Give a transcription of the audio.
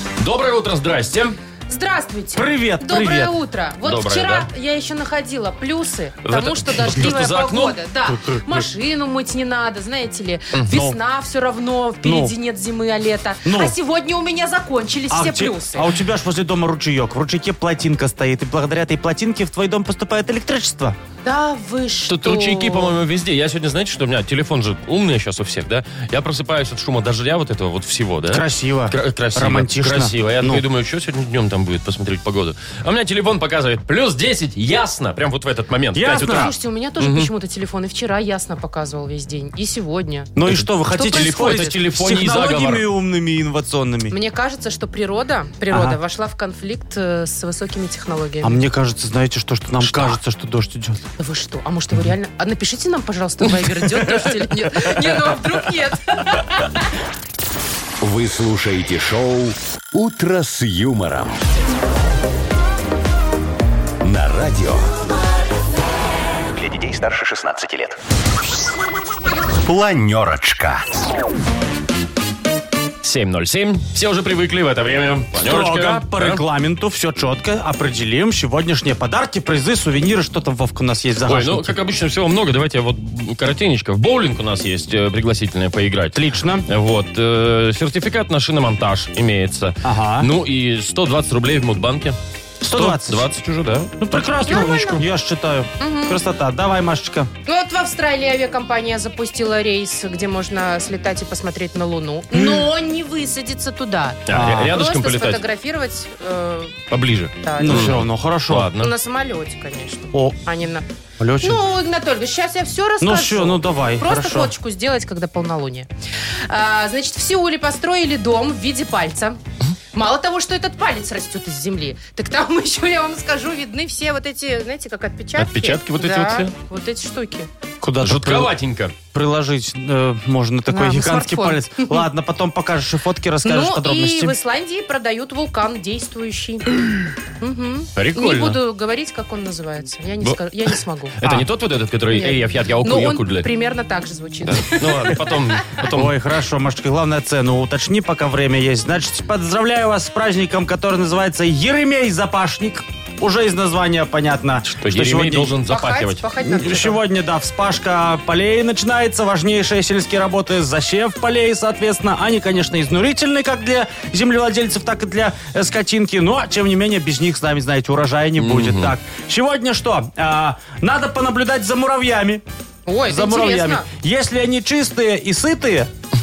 Доброе утро, здрасте. Здравствуйте. Привет, Доброе привет. утро. Вот Доброе, вчера я еще находила плюсы В тому, это- что потому дождливая что за окном? погода. Да. Машину мыть не надо, знаете ли. Ну. Весна все равно, впереди Ну. нет зимы, а лето. Ну. А сегодня у меня закончились все те- плюсы. а у тебя ж возле дома ручеек. В ручейке плотинка стоит. И благодаря этой плотинке в твой дом поступает электричество. Да вы что? Тут ручейки, по-моему, везде. Я сегодня, знаете, что у меня телефон же умный сейчас у всех, да? Я просыпаюсь от шума дождя вот этого вот всего, да? Красиво. Кра- красиво. Романтично. Красиво. Я Ну. такой думаю, что сегодня днем там будет, посмотреть погоду. А у меня телефон показывает плюс 10, ясно. Прям вот в этот момент. в пять Ясно. утра. Слушайте, у меня тоже почему-то телефон и вчера ясно показывал весь день, и сегодня. Ну и что, вы хотите происходит? спорить Это телефонный с технологиями заговор. умными и инновационными? Мне кажется, что природа, природа Ага. вошла в конфликт э, с высокими технологиями. А мне кажется, знаете что, что нам кажется, что дождь идет. Да Вы что? А может, его реально... А напишите нам, пожалуйста, в Viber, идет дождь или нет. Не, ну а вдруг нет. Вы слушаете шоу «Утро с юмором». На радио. Для детей старше 16 лет. Планерочка. 7.07. Все уже привыкли в это время. Строго, Планерочка, по да? регламенту, все четко. Определим сегодняшние подарки, призы, сувениры, что там, Вовка, у нас есть в Ой, ну, загашнике. как обычно, всего много. Давайте я вот коротенечко. В боулинг у нас есть э, пригласительное поиграть. Отлично. Вот. э, сертификат на шиномонтаж имеется. Ага. Ну и 120 рублей в Мудбанке. 120. 20 уже, да. Ну, прекрасно, Вовочка. Я считаю. Красота. Давай, Машечка. Ну, Вот в Австралии авиакомпания запустила рейс, где можно слетать и посмотреть на Луну. Но не высадиться туда. А, А. ря- Рядышком Просто полетать. сфотографировать э, Поближе. да, Ну, все равно, хорошо. Ладно. на самолете, конечно. О, А не на... Леша. Ну, Игнатольевич, сейчас я все расскажу. Ну всё, ну давай, Просто хорошо. фоточку сделать, когда полнолуние. А, значит, в Сеуле построили дом в виде пальца. Мало того, что этот палец растет из земли, так там еще, я вам скажу, видны все вот эти, знаете, как отпечатки. Отпечатки вот эти Да, вот все? Вот эти штуки. Куда Жутковатенько. приложить э, можно такой Да, на гигантский смартфон. палец. Ладно, потом покажешь и фотки, расскажешь ну и подробности. в Исландии продают вулкан действующий. Мгм. Прикольно. Не буду говорить, как он называется. Я не, Бо- ска- я не смогу. Это А. не тот вот этот, который... Нет. Эй, я фят, я оку, Но я он оку, блядь». примерно так же звучит. Да. Ну ладно, потом... потом- Ой, хорошо, Машечка, главное цену уточни, пока время есть. Значит, поздравляю вас с праздником, который называется Еремей Запашник. Уже из названия понятно, Что Еремей должен запахивать. Пахать, пахать надо. Сегодня, да, вспашка полей начинается, важнейшие сельские работы, засев полей, соответственно. Они, конечно, изнурительны как для землевладельцев, так и для э, скотинки, но, тем не менее, без них, сами знаете, урожая не будет. Так, сегодня что? А, надо понаблюдать за муравьями. Ой, за это муравьями. интересно. Если они чистые и сытые,